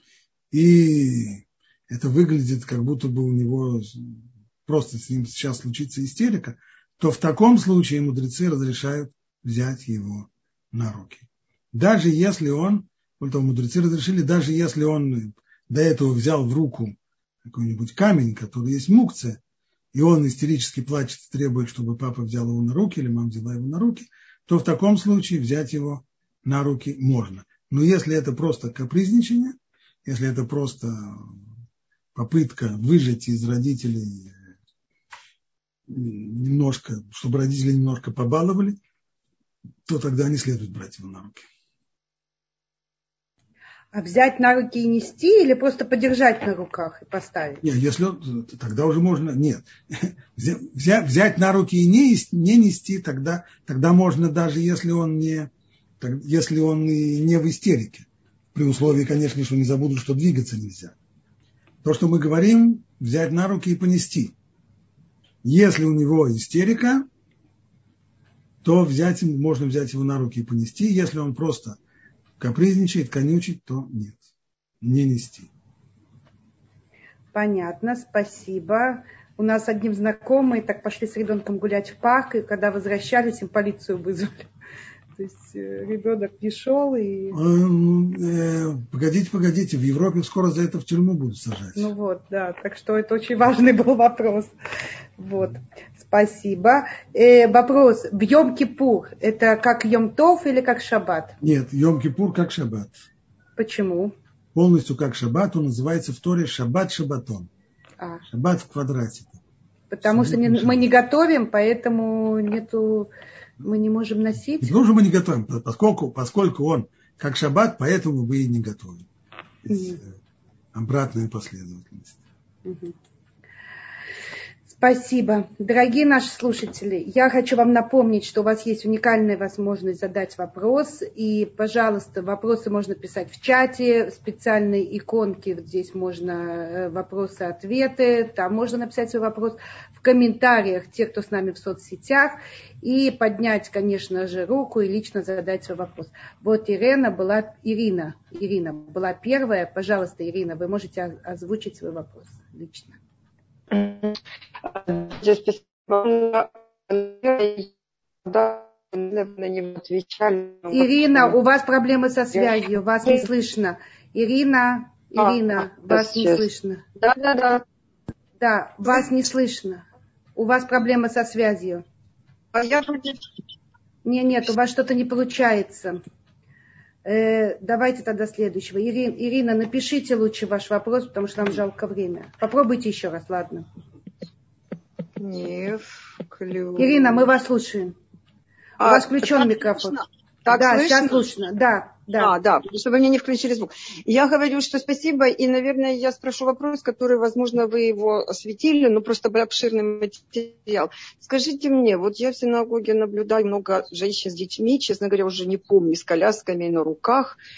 и это выглядит, как будто бы у него просто с ним сейчас случится истерика, то в таком случае мудрецы разрешают взять его на руки. Даже если он, вот мудрецы разрешили, даже если он до этого взял в руку какой-нибудь камень, который есть мукция, и он истерически плачет, требует, чтобы папа взял его на руки или мама взяла его на руки, то в таком случае взять его на руки можно. Но если это просто капризничание, если это просто попытка выжать из родителей немножко, чтобы родители немножко побаловали, то тогда не следует брать его на руки. А взять на руки и нести или просто подержать на руках и поставить? Нет, если он, тогда уже можно, нет. Взять, взять на руки и не, не нести, тогда, тогда можно даже если он не, если он и не в истерике. При условии, конечно, что не забудут, что двигаться нельзя. То, что мы говорим, взять на руки и понести. Если у него истерика, то взять, можно взять его на руки и понести. Если он просто капризничает, конючит, то нет, не нести. Понятно, спасибо. У нас одним знакомые так пошли с ребенком гулять в парк, и когда возвращались, им полицию вызвали. То есть э, ребенок не шел и... Погодите, погодите, в Европе скоро за это в тюрьму будут сажать. Ну вот, да, так что это очень важный был вопрос. Вот, спасибо. Э, вопрос, в Йом-Кипур это как Йом-Тов или как Шаббат? Нет, Йом-Кипур как Шаббат. Почему? Полностью как Шаббат, он называется в Торе Шаббат Шабатон. А. Шаббат в квадрате. Потому что не, мы не готовим, поэтому нету мы не можем носить? Почему же мы не готовим? Поскольку, поскольку он как шаббат, поэтому мы и не готовим. Есть mm. обратная последовательность. Спасибо. Дорогие наши слушатели, я хочу вам напомнить, что у вас есть уникальная возможность задать вопрос. И, пожалуйста, вопросы можно писать в чате, специальные иконки, вот здесь можно э, вопросы-ответы, там можно написать свой вопрос в комментариях, те, кто с нами в соцсетях, и поднять, конечно же, руку и лично задать свой вопрос. Вот Ирина была, Ирина, Ирина была первая. Пожалуйста, Ирина, вы можете озвучить свой вопрос лично. Ирина, у вас проблемы со связью, вас не слышно. Ирина, а, Ирина, вас не слышно. Да, да, да. Да, вас не слышно. У вас проблемы со связью. А я нет, нет, у вас что-то не получается. Э, давайте тогда следующего. Ирина, Ирина, напишите лучше ваш вопрос, потому что нам жалко время. Попробуйте еще раз, ладно. Не вклю... Ирина, мы вас слушаем. А, У вас включен микрофон. Слышно? Так да, слышно? сейчас слышно, да. Да. А, да, потому что вы мне не включили звук. Я говорю, что спасибо, и, наверное, я спрошу вопрос, который, возможно, вы его осветили, но просто обширный материал. Скажите мне, вот я в синагоге наблюдаю много женщин с детьми, честно говоря, уже не помню, с колясками на руках.